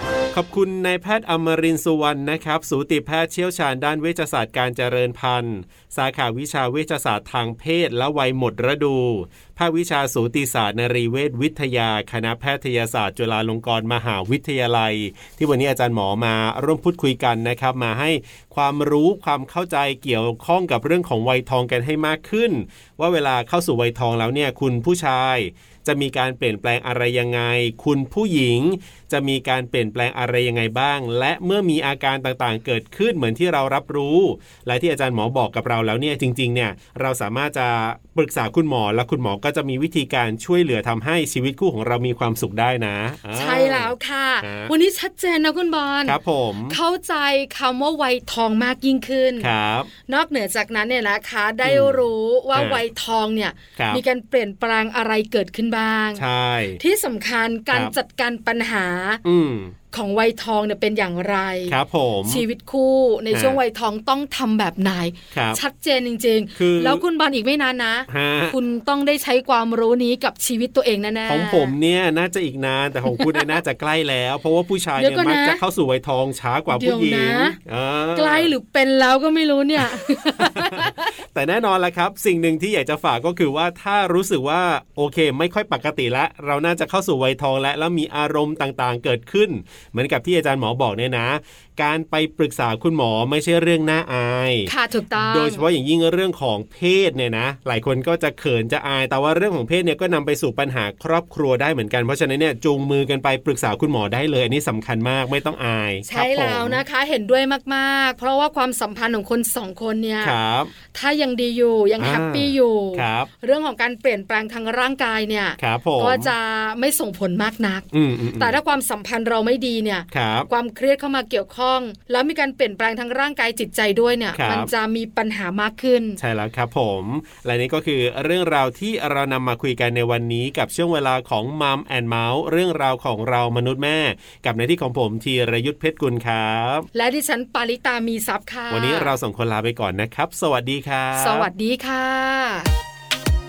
ขอบคุณนายแพทย์อมรินทร์สุวรรณนะครับ สูติแพทย์เชี่ยวชาญด้านเวชศาสตร์การเจริญพันธุ์ สาขาวิชาเวชศาสตร์ทางเพศและวัยหมดฤดู ภาควิชาสูติศาสตร์นรีเวชวิทยา คณะแพทยศาสตร์จุฬาลงกรณ์มหาวิทยาลัย ที่วันนี้อาจารย์หมอมาร่วมพูดคุยกันนะครับ มาให้ความรู้ความเข้าใจเกี่ยวข้องกับเรื่องของวัยทองกันให้มากขึ้น ว่าเวลาเข้าสู่วัยทองแล้วเนี่ยคุณผู้ชาย จะมีการเปลี่ยนแปลงอะไรยังไง คุณผู้หญิง จะมีการเปลี่ยนแปลงอะไรยังไงบ้าง และเมื่อมีอาการต่างๆ เกิดขึ้นเหมือนที่เรารับรู้ และที่อาจารย์หมอบอกกับเราแล้วเนี่ยจริงๆเนี่ยเราสามารถจะปรึกษาคุณหมอ และคุณหมอก็จะมีวิธีการช่วยเหลือทำให้ชีวิตคู่ของเรามีความสุขได้นะอ่า ใช่แล้วค่ะ ฮะ วันนี้ชัดเจนนะคุณบอล ครับผม เข้าใจคำว่าวัยทองมากยิ่งขึ้น ครับ นอกเหนือจากนั้นเนี่ยนะคะ ได้ อืม รู้ว่า ฮะ วัยทองเนี่ย ครับ มีการเปลี่ยนแปลงอะไรเกิดขึ้น บ้าง ใช่ ที่สำคัญการ ครับ จัดการปัญหา อืม ของวัยทองเนี่ยเป็นอย่างไร ครับผม ชีวิตคู่ใน ฮะ ช่วงวัยทองต้องทำแบบไหน ครับ ชัดเจนจริง คือ ๆ แล้วคุณบอลอีกไม่นานนะ ฮะ คุณต้องได้ใช้ความรู้นี้กับชีวิตตัวเองแน่ๆ ของผมเนี่ยน่าจะอีกนานแต่ ของคุณเนี่ยน่าจะใกล้แล้ว เพราะว่าผู้ชาย เดี๋ยเนี่ยวก่อน มักจะ นะ เข้าสู่วัยทองช้ากว่าผู้หญิ เดี๋ ง ยวนะ อ่า ใกล้หรือเป็นแล้วก็ไม่รู้เนี่ย แต่แน่นอนละครับ สิ่งหนึ่งที่อยากจะฝากก็คือว่าถ้ารู้สึกว่าโอเค ไม่ค่อยปกติละ เราน่าจะเข้าสู่วัยทองและแล้วมีอารมณ์ต่างๆ เกิดขึ้น เหมือนกับที่อาจารย์หมอบอกเนี่ยนะ การไปปรึกษาคุณหมอไม่ใช่เรื่องน่าอาย ค่ะถูกต้อง โดยเฉพาะอย่างยิ่งเรื่องของเพศเนี่ยนะ หลายคนก็จะเขินจะอาย แต่ว่าเรื่องของเพศเนี่ยก็นำไปสู่ปัญหาครอบครัวได้เหมือนกันเพราะฉะนั้นเนี่ยจูงมือกันไปปรึกษาคุณหมอได้เลยอันนี้สำคัญมากไม่ต้องอาย ใช่ ครับผม แล้วนะคะเห็นด้วยมากๆ เพราะว่าความสัมพันธ์ของคนสองคนเนี่ย ครับ ถ้ายังดีอยู่ยัง อ่า แฮปปี้อยู่ ครับ เรื่องของการเปลี่ยนแปลงทางร่างกายเนี่ย ครับผม ก็จะไม่ส่งผลมากนัก อืมอืมอืม แต่ถ้าความสัมพันธ์เราไม่ดีเนี่ย ครับ ความเครียดเข้ามาเกี่ยวข้อง แล้วมีการเปลี่ยนแปลงทางร่างกายจิตใจด้วยเนี่ย ครับ มัจะมีปัญหามากขึ้น ใช่แล้วครับผม และนี่ก็คือเรื่องราวที่เรานำมาคุยกันในวันนี้กับช่วงเวลาของมัมแอนเมาส์เรื่องราวของเรามนุษย์แม่ กับในที่ของผมธีรยุทธเพชรกุลครับ และดิฉันปาริตามีซับค่ะ วันนี้เราสองคนลาไปก่อนนะครับ สวัสดีครับ สวัสดีค่ะ